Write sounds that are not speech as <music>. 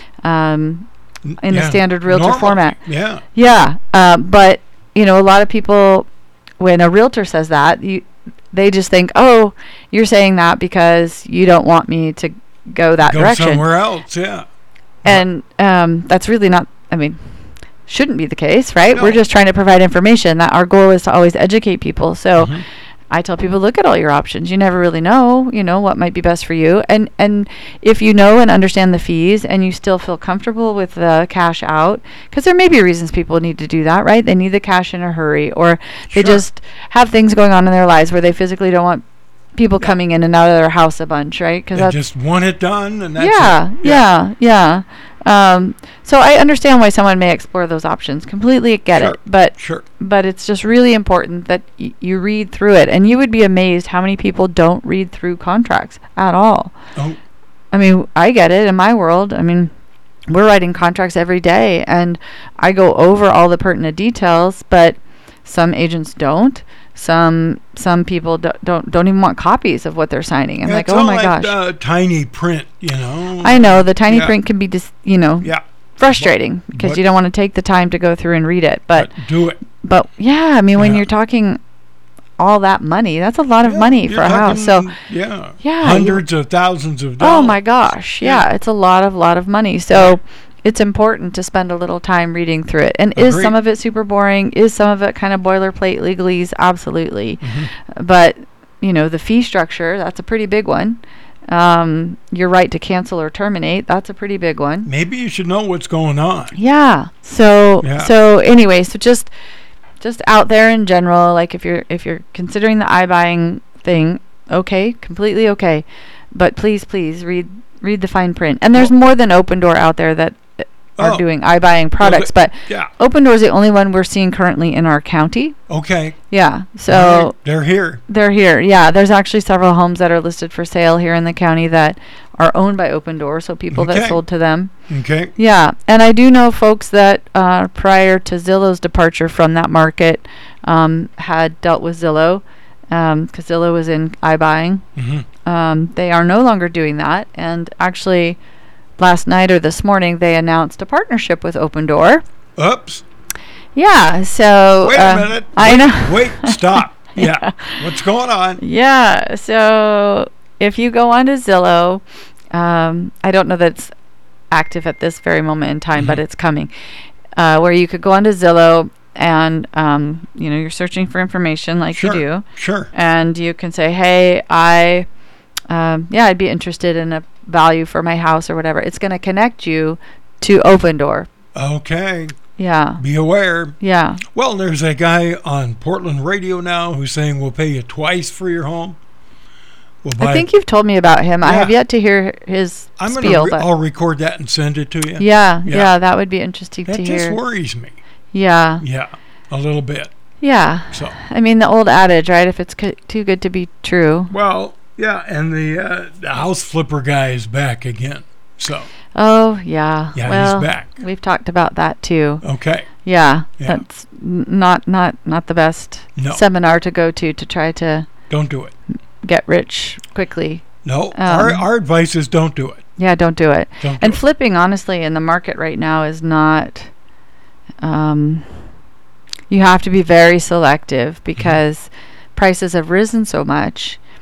um, in the Yeah. standard realtor Normal. format. Yeah. Yeah, uh, but you know, a lot of people, when a realtor says that, you, they just think, "Oh, you're saying that because you don't want me to go that Go direction," somewhere else. Yeah. Uh-huh. and um, that's really not. I mean, shouldn't be the case, right? We're No. just trying to provide information. That our goal is to always educate people. So. Mm-hmm. I tell people look at all your options. You never really know, you know, what might be best for you. And and if you know and understand the fees and you still feel comfortable with the cash out because there may be reasons people need to do that, right? They need the cash in a hurry or they Sure. just have things going on in their lives where they physically don't want people coming in and out of their house a bunch, right? Cuz They that's just want it done, and that's it. yeah, yeah, yeah, Um, so I understand why someone may explore those options. Completely get Sure. it, but Sure. but it's just really important that y- you read through it and you would be amazed how many people don't read through contracts at all Oh, i mean i get it in my world i mean we're writing contracts every day and i go over all the pertinent details but some agents don't some some people do, don't don't even want copies of what they're signing i'm like It's oh all my gosh Uh, tiny print, you know. i know the tiny yeah. print can be just you know Yeah. frustrating because but- you don't want to take the time to go through and read it but But do it. but yeah, I mean, when Yeah. you're talking all that money, that's a lot of Yeah, money you're for a house. So, talking, yeah, Yeah, you- hundreds of thousands of dollars. oh my gosh, yeah, it's a lot of lot of money. So, it's important to spend a little time reading through it. And is some Agreed. of it super boring? Is some of it kind of boilerplate legalese? Absolutely. Mm-hmm. But you know, the fee structure—that's a pretty big one. Um, your right to cancel or terminate—that's a pretty big one. Maybe you should know what's going on. Yeah. So Yeah. so anyway, so just just out there in general, like if you're if you're considering the eye buying thing, okay, completely okay. But please, please read read the fine print. And there's more than Open Door out there that uh, are Oh. doing eye buying products, but Yeah. Open Door is the only one we're seeing currently in our county. Okay. Yeah. So they're, they're here. they're here. Yeah, there's actually several homes that are listed for sale here in the county that are owned by Open Door, so people Okay. that sold to them. Okay. Yeah, and I do know folks that uh, prior to Zillow's departure from that market um, had dealt with Zillow because Zillow was in iBuying. Mm-hmm. Um, they are no longer doing that, and actually, last night or this morning, they announced a partnership with Open Door. Oops. Yeah, so Wait a uh, minute. I wait, know. <laughs> Wait. Stop. yeah. What's going on? Yeah. So if you go onto Zillow, um, I don't know that it's active at this very moment in time, Mm-hmm. but it's coming. Uh, where you could go onto Zillow and um, you know you're searching for information like Sure. you do, Sure. and you can say, "Hey, I, um, yeah, I'd be interested in a value for my house or whatever." It's going to connect you to Open Door. Okay. Yeah. Be aware. Yeah. Well, there's a guy on Portland radio now who's saying we'll pay you twice for your home. We'll buy I think you've told me about him. I have Yeah. yet to hear his I'm gonna spiel, re- but I'll record that and send it to you. yeah, Yeah. yeah, that would be interesting That to just hear. worries me. Yeah. Yeah. A little bit. Yeah. So. I mean, the old adage, right? If it's co- too good to be true. Well, yeah, and the uh, the house flipper guy is back again. So Oh, yeah. Yeah, he's well, back. We've talked about that too. okay, Yeah. Yeah. That's n- not not not the best No. seminar to go to to try to don't do it. get rich quickly. No, our Um, our advice is don't do it. Yeah, don't do it. Don't do and it. flipping, honestly, in the market right now is not. Um, you have to be very Mm-hmm. selective because prices have risen so much